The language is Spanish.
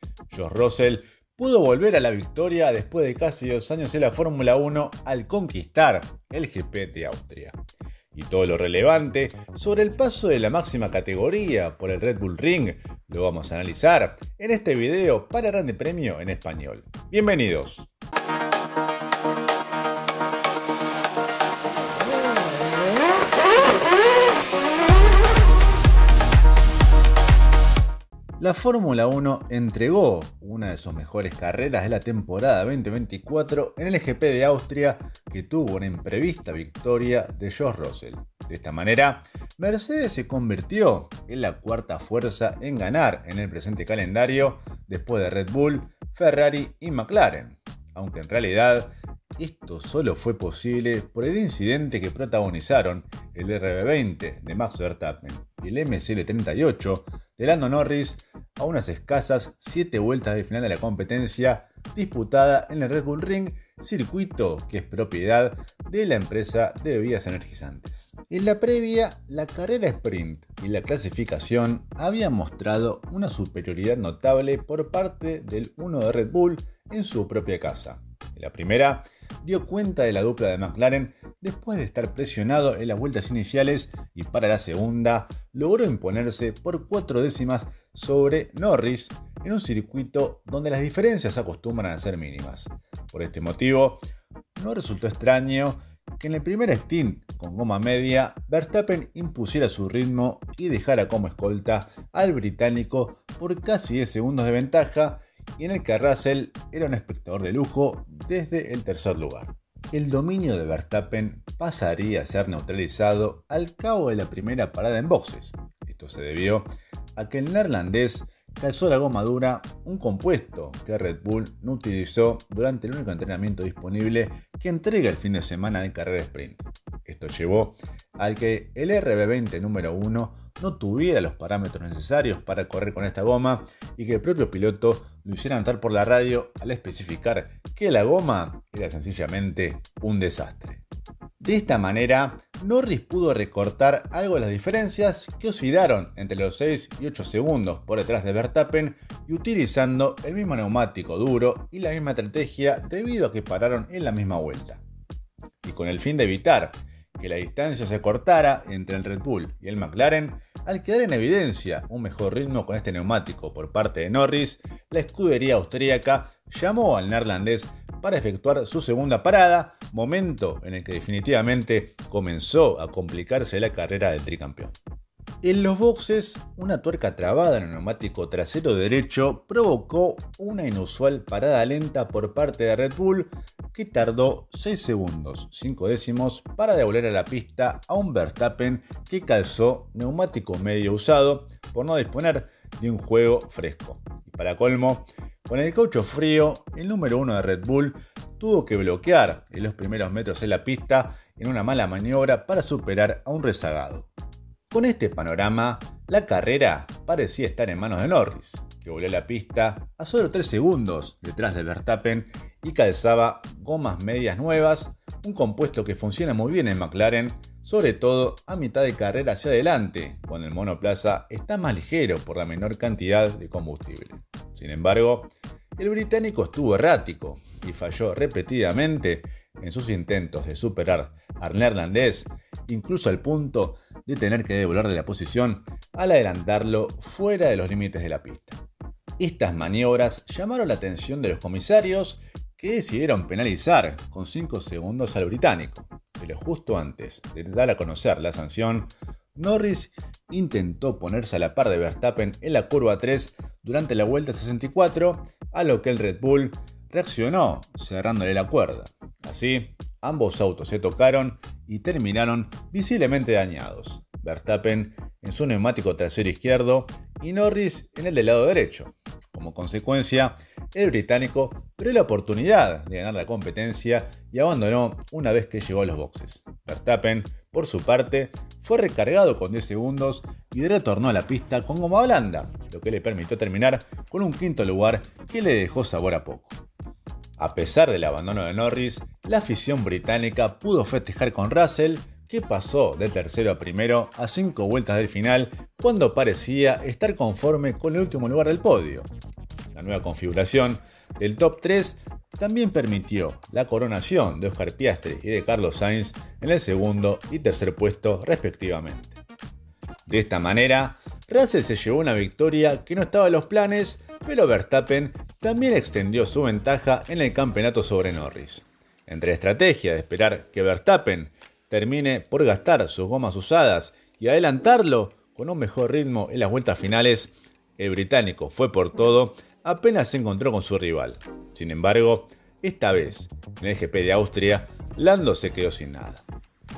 George Russell pudo volver a la victoria después de casi dos años en la Fórmula 1 al conquistar el GP de Austria. Y todo lo relevante sobre el paso de la máxima categoría por el Red Bull Ring lo vamos a analizar en este video para Grande Premio en español. Bienvenidos. La Fórmula 1 entregó una de sus mejores carreras de la temporada 2024 en el GP de Austria que tuvo una imprevista victoria de George Russell. De esta manera, Mercedes se convirtió en la cuarta fuerza en ganar en el presente calendario después de Red Bull, Ferrari y McLaren, aunque en realidad esto solo fue posible por el incidente que protagonizaron el RB20 de Max Verstappen y el MCL38 de Lando Norris a unas escasas 7 vueltas de final de la competencia disputada en el Red Bull Ring, circuito que es propiedad de la empresa de bebidas energizantes. En la previa, la carrera sprint y la clasificación habían mostrado una superioridad notable por parte del 1 de Red Bull en su propia casa. En la primera, dio cuenta de la dupla de McLaren después de estar presionado en las vueltas iniciales y para la segunda logró imponerse por cuatro décimas sobre Norris en un circuito donde las diferencias acostumbran a ser mínimas. Por este motivo, no resultó extraño que en el primer stint con goma media, Verstappen impusiera su ritmo y dejara como escolta al británico por casi 10 segundos de ventaja y en el que Russell era un espectador de lujo desde el tercer lugar. El dominio de Verstappen pasaría a ser neutralizado al cabo de la primera parada en boxes. Esto se debió a que el neerlandés calzó la goma dura, un compuesto que Red Bull no utilizó durante el único entrenamiento disponible que entrega el fin de semana de carrera sprint. Esto llevó al que el RB20 número 1 no tuviera los parámetros necesarios para correr con esta goma y que el propio piloto lo hiciera notar por la radio al especificar que la goma era sencillamente un desastre. De esta manera, Norris pudo recortar algo de las diferencias que oscilaron entre los 6 y 8 segundos por detrás de Verstappen y utilizando el mismo neumático duro y la misma estrategia debido a que pararon en la misma vuelta. Y con el fin de evitar que la distancia se cortara entre el Red Bull y el McLaren, al quedar en evidencia un mejor ritmo con este neumático por parte de Norris, la escudería austríaca llamó al neerlandés para efectuar su segunda parada, momento en el que definitivamente comenzó a complicarse la carrera del tricampeón. En los boxes, una tuerca trabada en el neumático trasero derecho provocó una inusual parada lenta por parte de Red Bull que tardó 6 segundos, 5 décimos, para devolver a la pista a un Verstappen que calzó neumático medio usado por no disponer de un juego fresco. Y para colmo, con el caucho frío, el número 1 de Red Bull tuvo que bloquear en los primeros metros de la pista en una mala maniobra para superar a un rezagado. Con este panorama, la carrera parecía estar en manos de Norris, que volvió a la pista a solo 3 segundos detrás de Verstappen y calzaba gomas medias nuevas, un compuesto que funciona muy bien en McLaren, sobre todo a mitad de carrera hacia adelante, cuando el monoplaza está más ligero por la menor cantidad de combustible. Sin embargo, el británico estuvo errático y falló repetidamente en sus intentos de superar al neerlandés, incluso al punto de tener que devolverle la posición al adelantarlo fuera de los límites de la pista. Estas maniobras llamaron la atención de los comisarios que decidieron penalizar con 5 segundos al británico, pero justo antes de dar a conocer la sanción, Norris intentó ponerse a la par de Verstappen en la curva 3 durante la vuelta 64, a lo que el Red Bull reaccionó cerrándole la cuerda. Así, ambos autos se tocaron y terminaron visiblemente dañados. Verstappen en su neumático trasero izquierdo y Norris en el del lado derecho. Como consecuencia, el británico perdió la oportunidad de ganar la competencia y abandonó una vez que llegó a los boxes. Verstappen, por su parte, fue recargado con 10 segundos y retornó a la pista con goma blanda, lo que le permitió terminar con un quinto lugar que le dejó sabor a poco. A pesar del abandono de Norris, la afición británica pudo festejar con Russell, que pasó de tercero a primero a cinco vueltas del final cuando parecía estar conforme con el último lugar del podio. La nueva configuración del top 3 también permitió la coronación de Oscar Piastri y de Carlos Sainz en el segundo y tercer puesto respectivamente. De esta manera, Russell se llevó una victoria que no estaba en los planes, pero Verstappen también extendió su ventaja en el campeonato sobre Norris. Entre estrategia de esperar que Verstappen termine por gastar sus gomas usadas y adelantarlo con un mejor ritmo en las vueltas finales, el británico fue por todo apenas se encontró con su rival. Sin embargo, esta vez, en el GP de Austria, Lando se quedó sin nada.